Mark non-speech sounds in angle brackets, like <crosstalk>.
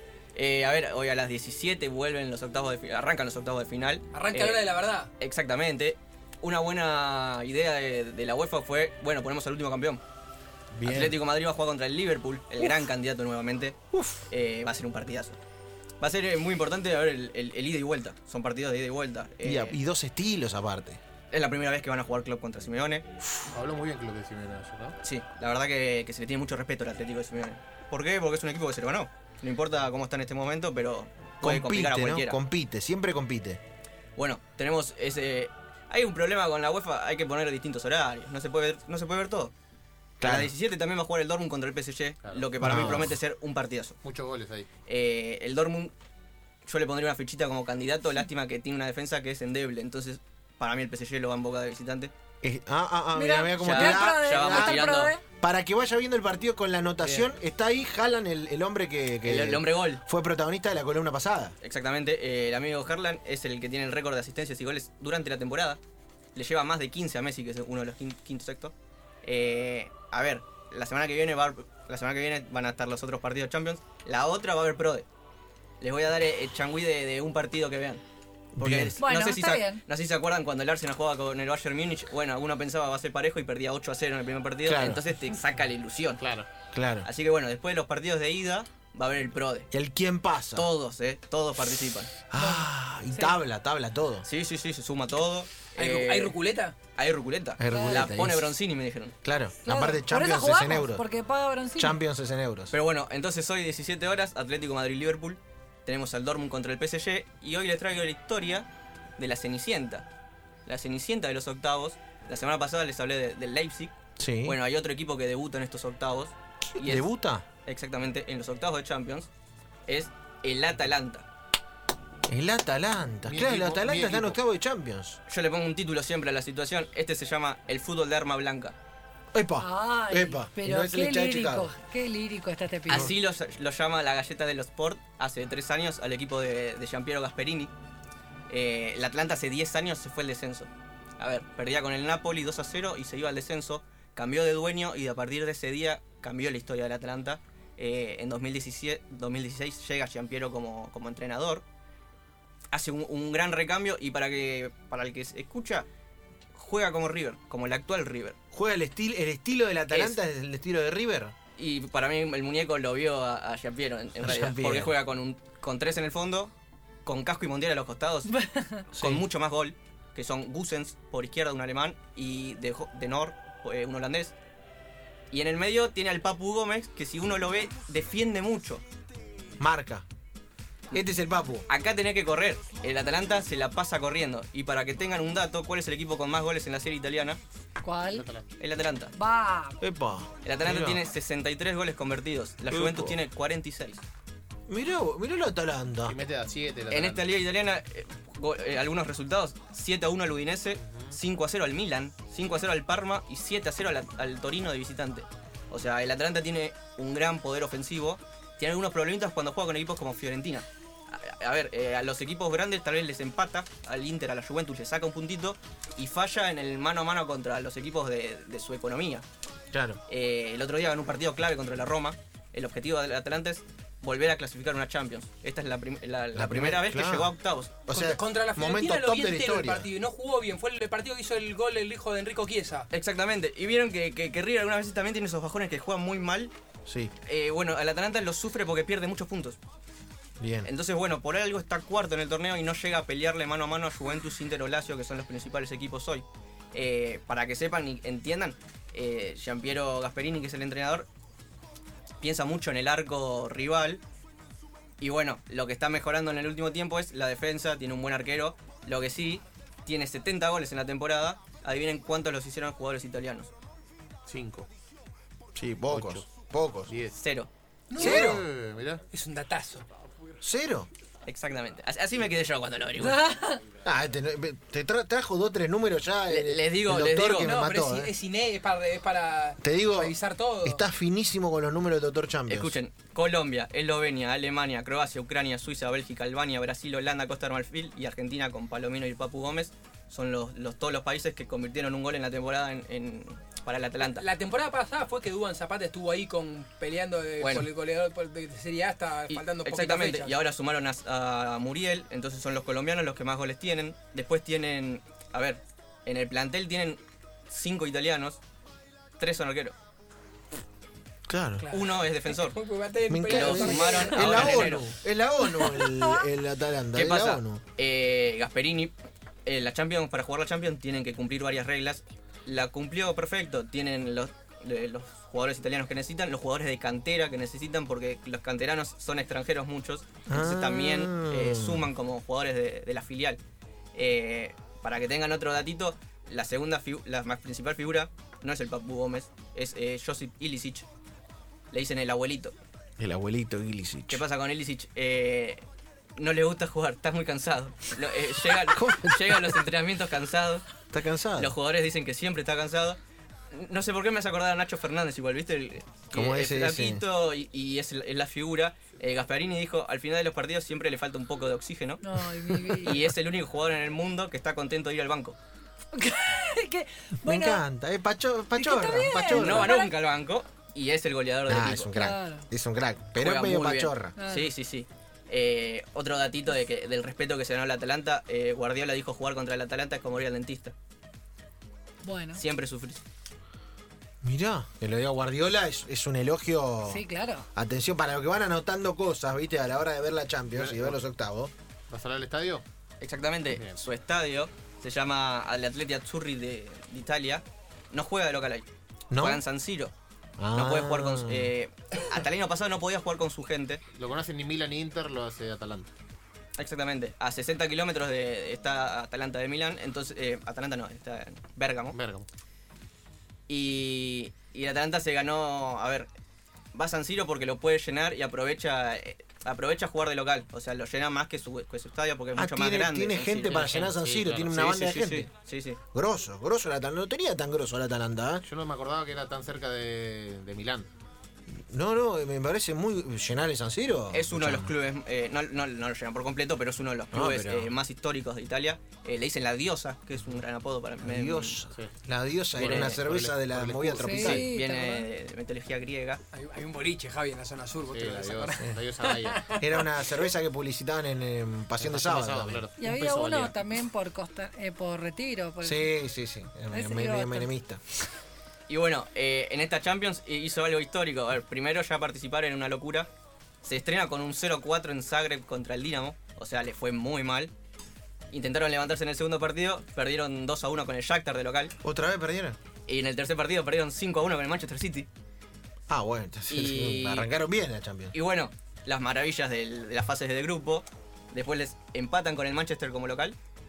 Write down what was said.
Eh, a ver, hoy a las 17 vuelven los octavos de fi- arrancan los octavos de final. Arranca Eh, la hora de la verdad. Exactamente. Una buena idea de, de la UEFA fue, bueno, ponemos al último campeón. Atlético Madrid va a jugar contra el Liverpool, el gran candidato nuevamente. Eh, va a ser un partidazo. Va a ser eh, muy importante a ver el, el- el ida y vuelta. Son partidos de ida y vuelta. Eh, Y, a- y dos estilos aparte. Es la primera vez que van a jugar club contra Simeone. Habló muy bien que lo que Simeone ayer, ¿no? Sí, la verdad que, que se le tiene mucho respeto al Atlético de Simeone. ¿Por qué? Porque es un equipo que se lo ganó. No importa cómo está en este momento, pero puede complicar a Compite, ¿no? cualquiera. Compite, siempre compite. Bueno, tenemos ese. Hay un problema con la UEFA, hay que poner distintos horarios. No se puede ver, no se puede ver todo. Claro. A las 17 también va a jugar el Dortmund contra el PSG, Claro. lo que para No. mí promete ser un partidazo. Muchos goles ahí. Eh, el Dortmund, yo le pondría una fichita como candidato, lástima que tiene una defensa que es endeble. Entonces, para mí el PSG lo va en boca de visitante. Es- ah, ah, ah, mira, mira cómo ya- te da. ya vamos está el tirando. prode. Para que vaya viendo el partido con la anotación, está ahí, jalan el, el hombre que, que El, el hombre gol. fue protagonista de la columna pasada. Exactamente, eh, el amigo Harlan es el que tiene el récord de asistencias y goles durante la temporada. Le lleva más de 15 a Messi, que es uno de los quin- quinto sexto. Eh, a ver, la semana que viene va- la semana que viene van a estar los otros partidos Champions. La otra va a haber Prode. Les voy a dar el changüí de, de un partido que vean. Porque Bien. es- Bueno, no, sé si está se, bien. no sé si se acuerdan cuando el Arsenal jugaba con el Bayern Múnich. Bueno, alguno pensaba va a ser parejo y perdía 8 a 0 en el primer partido. Claro. Entonces te saca la ilusión. Claro. Claro. Así que bueno, después de los partidos de ida va a haber el Prode. El quién pasa. Todos, eh, todos participan. Ah, y tabla, tabla todo. Sí, sí, sí, se suma todo. ¿Hay, Eh, ru- hay ruculeta? hay ruculeta. Hay ruculeta, La pone es. Broncini, me dijeron. Claro. Claro. Aparte, Por eso Champions es en jugamos, euros. Porque paga Broncini. Champions es en euros. Pero bueno, entonces hoy 17 horas, Atlético Madrid-Liverpool. Tenemos al Dortmund contra el PSG. Y hoy les traigo la historia de la Cenicienta. La Cenicienta de los octavos. La semana pasada les hablé de- del Leipzig. sí. Bueno, hay otro equipo que debuta en estos octavos. Y es- ¿Debuta? exactamente en los octavos de Champions. Es el Atalanta. El Atalanta. Mi claro, el equipo, mi Atalanta está en equipo. octavo de Champions. Yo le pongo un título siempre a la situación. Este se llama El fútbol de arma blanca. Epa. Ay, Epa. Y pero no es el qué hincha de lírico, Chicago. qué lírico está este pibe. Así lo, lo llama la galleta de los Sport hace tres años al equipo de, de Giampiero Gasperini. Eh, el Atlanta hace 10 años se fue al descenso. A ver, perdía con el Napoli 2 a 0 y se iba al descenso. Cambió de dueño y a partir de ese día cambió la historia del Atlanta. Eh, en 2017, 2016 llega Giampiero como, como entrenador. Hace un, un gran recambio y para, que, para el que se escucha, juega como River, como el actual River. Juega el, estilo el estilo del Atalanta, es el estilo de River. Y para mí el muñeco lo vio a, a Giampiero, en, en A realidad. Giampiero. Porque juega con un con tres en el fondo, con casco y mundial a los <laughs> costados, con mucho más gol, que son Gusens por izquierda un alemán y de, Jo- de Nor eh, un holandés. Y en el medio tiene al Papu Gómez, que si uno lo ve, defiende mucho. Marca. Este es el Papu. Acá tenés que correr. El Atalanta se la pasa corriendo. Y para que tengan un dato, ¿cuál es el equipo con más goles en la serie italiana? ¿Cuál? El Atalanta. Va. Epa. El Atalanta Mirá. tiene 63 goles convertidos. La Upa. Juventus tiene 46. Mirá, vos, mirá el Atalanta. Y mete a 7. En esta liga italiana, eh, go- eh, algunos resultados: 7 a 1 al Udinese, 5 a 0 al Milan, 5 a 0 al Parma y 7 a 0 al, al Torino de visitante. O sea, el Atlanta tiene un gran poder ofensivo. Tiene algunos problemitas cuando juega con equipos como Fiorentina. A, a ver, eh, a los equipos grandes tal vez les empata, al Inter, a la Juventus le saca un puntito y falla en el mano a mano contra los equipos de- de su economía. Claro. Eh, el otro día ganó un partido clave contra la Roma. El objetivo del Atalanta es volver a clasificar una Champions. Esta es la, prim- la- la La primera primera, vez claro. que llegó a octavos. O Contra- sea, contra la momento Fiorentina lo top vi de la entero el historia. partido y no jugó bien. Fue el partido que hizo el gol el hijo de Enrico Chiesa. Exactamente. Y vieron que, que, que River algunas veces también tiene esos bajones que juegan muy mal. Sí, Eh, bueno, el Atalanta lo sufre porque pierde muchos puntos. bien. Entonces, bueno, por algo está cuarto en el torneo y no llega a pelearle mano a mano a Juventus, Inter o Lazio, que son los principales equipos hoy. Eh, para que sepan y entiendan, eh, Giampiero Gasperini, que es el entrenador, piensa mucho en el arco rival. Y bueno, lo que está mejorando en el último tiempo es la defensa, tiene un buen arquero. Lo que sí, tiene 70 goles en la temporada. Adivinen cuántos los hicieron jugadores italianos. 5, Sí, pocos. Ocho. Pocos. 10. Cero. ¿Cero? Mirá. Es un datazo. ¿Cero? Exactamente. Así, así me quedé yo cuando lo averigué. Ah, te, te tra- trajo dos tres números ya. Le- el- les digo, el les doctor digo. que me No, mató. pero es, eh. es cine, es para, es para Te digo, revisar todo. Está finísimo con los números de Doctor Champions. Escuchen, Colombia, Eslovenia, Alemania, Croacia, Ucrania, Suiza, Bélgica, Albania, Brasil, Holanda, Costa de Marfil y Argentina con Palomino y el Papu Gómez son los, los- todos los países que convirtieron un gol en la temporada en- en- para el Atalanta. La temporada pasada fue que Duan Zapata estuvo ahí con peleando de, Bueno. por el goleador por- de Serie A hasta Y- faltando poquitas exactamente, fechas. y ahora sumaron a, a Muriel, entonces son los colombianos los que más goles tienen. Después tienen, a ver, en el plantel tienen cinco italianos, tres son arqueros, Claro. Claro. uno es defensor. Porque va a tener Me encanta. peleado Lo sumaron Es ahora en la enero. ONU. Es la ONU el, el Atalanta. ¿Qué es la pasa? ONU. Eh, Gasperini, eh, la Champions, para jugar la Champions tienen que cumplir varias reglas. La cumplió perfecto, tienen los, de- los jugadores italianos que necesitan, los jugadores de cantera que necesitan, porque los canteranos son extranjeros muchos, entonces Ah. también eh, suman como jugadores de, de la filial. Eh, para que tengan otro datito, la segunda figu- la más principal figura no es el Papu Gómez, es eh, Josip Ilicic. Le dicen el abuelito. El abuelito Ilicic. ¿Qué pasa con Ilicic? Eh, no le gusta jugar, está muy cansado. <laughs> Lo- eh, llega, llega a los entrenamientos cansado. ¿Está cansado? Los jugadores dicen que siempre está cansado. No sé por qué me hace acordar a Nacho Fernández igual, ¿viste? El- Como que ese, es flaquito y, y es, la- es la figura. Eh, Gasparini dijo, al final de los partidos siempre le falta un poco de oxígeno. Ay, mi vida. Y es el único jugador en el mundo que está contento de ir al banco. <laughs> Que- Me bueno, encanta. Es pacho, pachorra. bien. pachorra. No va nunca al banco y es el goleador del Ah, es equipo. un crack. Claro. Es un crack. Pero Juega es medio muy bien. pachorra. Claro. Sí, sí, sí. Eh, otro datito de que, del respeto que se ganó el Atalanta, eh, Guardiola dijo jugar contra el Atalanta es como ir al dentista. bueno. Siempre sufrís. Mirá. Que lo diga Guardiola es, es un elogio. Sí, claro. Atención, para los que van anotando cosas, viste, a la hora de ver la Champions y ver los octavos. ¿Vas a hablar del estadio? Exactamente, Bien. su estadio se llama al Atleti Azzurri de, de Italia. No juega de local ahí. ¿No? Juega en San Siro. Ah. No puede jugar con. Eh, hasta el año pasado no podía jugar con su gente. Lo conocen ni Milan ni Inter, lo hace Atalanta. Exactamente. A 60 kilómetros de está Atalanta de Milán. Entonces, eh, Atalanta no, está en Bérgamo. Bérgamo. Y, y el Atalanta se ganó. A ver, va a San Siro porque lo puede llenar y aprovecha eh, aprovecha jugar de local. O sea, lo llena más que su, que su estadio porque es Ah, mucho más tiene, grande. tiene San gente Siro. para tiene llenar gente, San sí, Siro, claro. tiene Sí, una banda sí, sí, de gente. Sí, sí. sí. Grosso, grosso la Atalanta. No tenía tan grosso la Atalanta, ¿eh? Yo no me acordaba que era tan cerca de, de Milán. No, no, me parece muy llenar el San Siro. Es uno de los Ah, Escuchame. clubes, eh, no, no- no lo llenan por completo, pero es uno de los No, clubes pero- eh, más históricos de Italia. Eh, le dicen la diosa, que es un gran apodo para mí. La diosa. Sí. La diosa era Viene una por cerveza el- de la por el movida escudo. tropical. Sí. Viene de, de mitología griega. Hay, hay un boliche, Javi, en la zona sur. vos Sí, te la vas a diosa, acordar. la diosa <laughs> Gaia. Era una cerveza que publicitaban en, em, Pasión de Sábado. también. claro. Y Un había peso uno valía. también por costa, eh, por retiro. Por Sí, sí, sí. Era Ese me- iba me- bastante. menemista. Y bueno, eh, en esta Champions eh, hizo algo histórico. A ver, primero ya participar en una locura. Se estrena con un 0-4 en Zagreb contra el Dinamo. O sea, le fue muy mal. Intentaron levantarse en el segundo partido, perdieron 2-1 con el Shakhtar de local. ¿Otra vez perdieron? Y en el tercer partido perdieron 5-1 con el Manchester City. Ah, bueno, entonces <laughs> Y- arrancaron bien la Champions. Y bueno, las maravillas del- de las fases de grupo. Después les empatan con el Manchester como local.